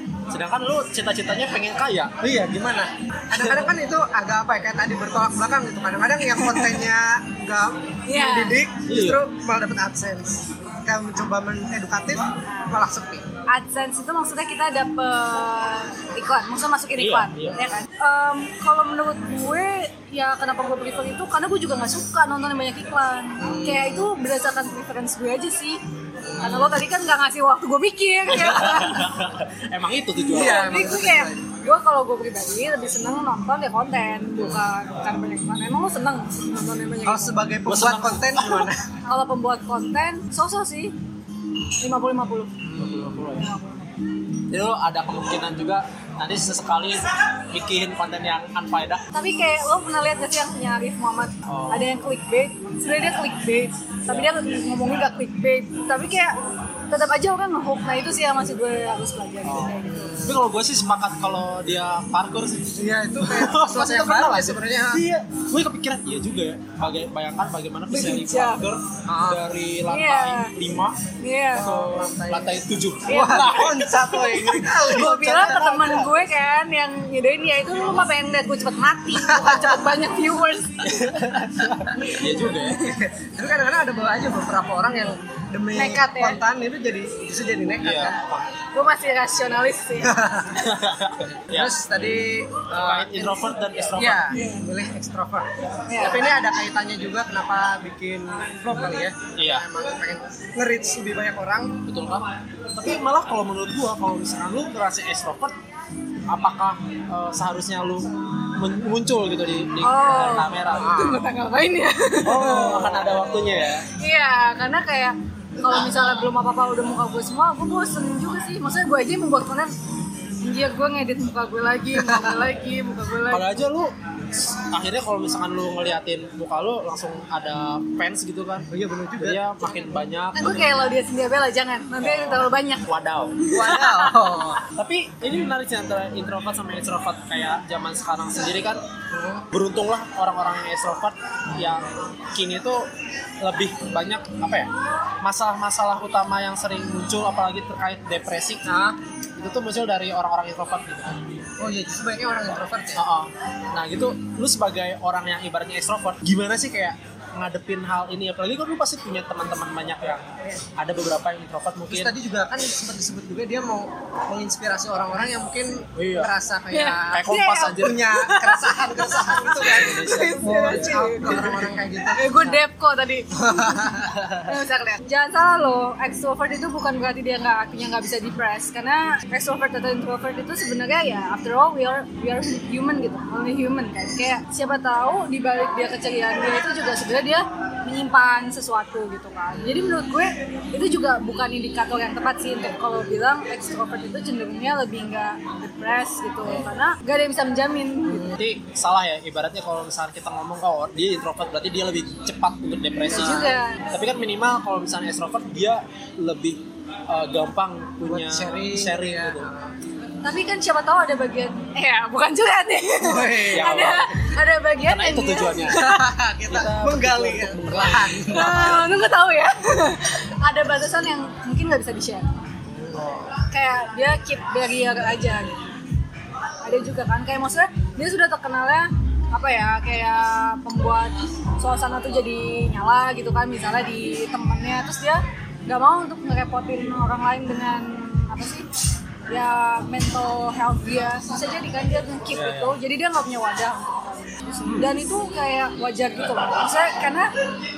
Sedangkan lu cita-citanya pengen kaya. iya gimana? Kadang-kadang kan itu agak apa ya kayak tadi bertolak belakang gitu. Kadang-kadang yang kontennya nggak Iya. mendidik Iya. justru malah dapat AdSense. Kayak mencoba mengedukatif malah sepi. AdSense itu maksudnya kita dapet iklan, maksudnya masukin Iya, iklan, iya. ya kan? Em, kalau menurut gue, ya kenapa gue prefer itu? Karena gue juga nggak suka nonton yang banyak iklan. Kayak itu berdasarkan preference gue aja sih. Karena lo tadi kan nggak ngasih waktu gue mikir, ya kan? Emang itu tujuan. Iya, Tapi emang gue itu kayak, tujuan. gue kalau gue pribadi lebih seneng nonton ya konten, bukan bukan banyak iklan. Emang lo seneng nonton yang banyak Kalau iklan? sebagai Gua pembuat senang. konten gimana? Kalau pembuat konten, sosok sih 50-50. Iya. Jadi lu ada kemungkinan juga nanti sesekali bikin konten yang unfaedah. Tapi kayak lo pernah lihat gak sih yang punya Arif Muhammad? Oh. Ada yang clickbait, sebenarnya dia clickbait, tapi dia ngomongnya gak clickbait. Tapi kayak tetap aja orang ngehook. Nah itu sih yang masih gue harus pelajari. kayak gitu. Tapi kalau gue sih sepakat kalau dia parkour sih. Iya itu kayak sesuatu yang baru ya sebenarnya. Iya, gue kepikiran iya juga ya. Baga- bayangkan bagaimana bisa Iya. parkour Ah. dari Iya. lantai 5 Iya. ke Oh. lantai 7. Iya. Wah, loncat loh ini kali. Gue bilang ke teman gue kan yang nyedain ya itu lu mah pengen lihat gue cepet mati, bukan cepet banyak viewers. Iya juga ya. Tapi kadang-kadang ada bawa aja beberapa orang yang demi Nekat ya. konten itu jadi bisa jadi nekat Iya. kan. Gue masih rasionalis sih. Ya. Terus tadi uh, Terkait Eh, introvert dan extrovert. Iya, milih ekstrovert. Iya. Tapi ini ada kaitannya juga kenapa bikin vlog kali ya? Iya. Emang pengen nge-reach lebih banyak orang. betul kan tapi malah kalau menurut gua kalau misalnya lu ngerasa extrovert apakah eh, seharusnya lu men- muncul gitu di, di Oh. kamera Gue tak ngapain ya. oh akan ada waktunya ya Iya, karena kayak kalau misalnya belum apa-apa udah muka gue semua, gue bosen juga sih. Maksudnya gue aja yang membuat konten, dia gue ngedit muka gue lagi, muka gue lagi, muka gue lagi. kalau aja lu s- akhirnya kalau misalkan lu ngeliatin muka lu langsung ada fans gitu kan Oh iya benar juga. dia makin banyak Kan gue kayak lo dia sendiri bela jangan, nanti ada terlalu banyak. wadaw Wow. tapi ini menarik sih antara introvert sama extrovert kayak zaman sekarang sendiri kan beruntunglah orang-orang yang extrovert yang kini itu lebih banyak apa ya masalah-masalah utama yang sering muncul apalagi terkait depresi Nah, itu itu tuh muncul dari orang-orang introvert gitu kan. oh iya justru banyaknya orang introvert ya Oh, oh. Nah gitu, lu sebagai orang yang ibaratnya ekstrovert, gimana sih kayak ngadepin hal ini? Apalagi kan lu pasti punya teman-teman banyak yang ada beberapa yang introvert mungkin. Terus tadi juga kan sempat disebut juga dia mau menginspirasi orang-orang yang mungkin Iya. merasa kayak Kayak kompas aja. punya keresahan keresahan gitu kan. Iya. Mau reach out ke orang-orang kayak gitu. Eh, gue dep kok tadi. Eh, bisa kelihatan. Jangan salah loh, extrovert itu bukan berarti dia nggak artinya nggak bisa depressed karena extrovert atau introvert itu sebenarnya ya after all we are we are human gitu, only human kan. Kayak siapa tahu di balik dia keceriaan dia itu juga sebenarnya dia menyimpan sesuatu gitu kan. Jadi menurut gue itu juga bukan indikator yang tepat sih untuk kalau bilang extrovert itu cenderungnya lebih nggak depressed gitu karena nggak ada yang bisa menjamin gitu. Jadi salah ya, ibaratnya kalau misalnya kita ngomong kalau dia introvert berarti dia lebih cepat untuk depresi. Iya juga. Tapi kan minimal kalau misalnya ekstrovert dia lebih eh, gampang punya sharing, ya. iya. gitu. Tapi kan siapa tahu ada bagian eh ya, bukan curhat nih. Woi, ya ada ada bagian Karena Nah, yang itu dia- tujuannya. kita menggali ya. perlahan. Nah, lu nggak tahu ya. ada batasan yang mungkin nggak bisa di-share. Kayak dia keep barrier aja gitu. Ada juga kan kayak maksudnya dia sudah terkenalnya apa ya kayak pembuat suasana tuh jadi nyala gitu kan misalnya di temennya terus dia nggak mau untuk ngerepotin orang lain dengan apa sih ya mental health dia bisa jadi kan dia nge-keep Iya, itu jadi dia nggak punya wadah untuk dan itu kayak wajar gitu loh maksudnya karena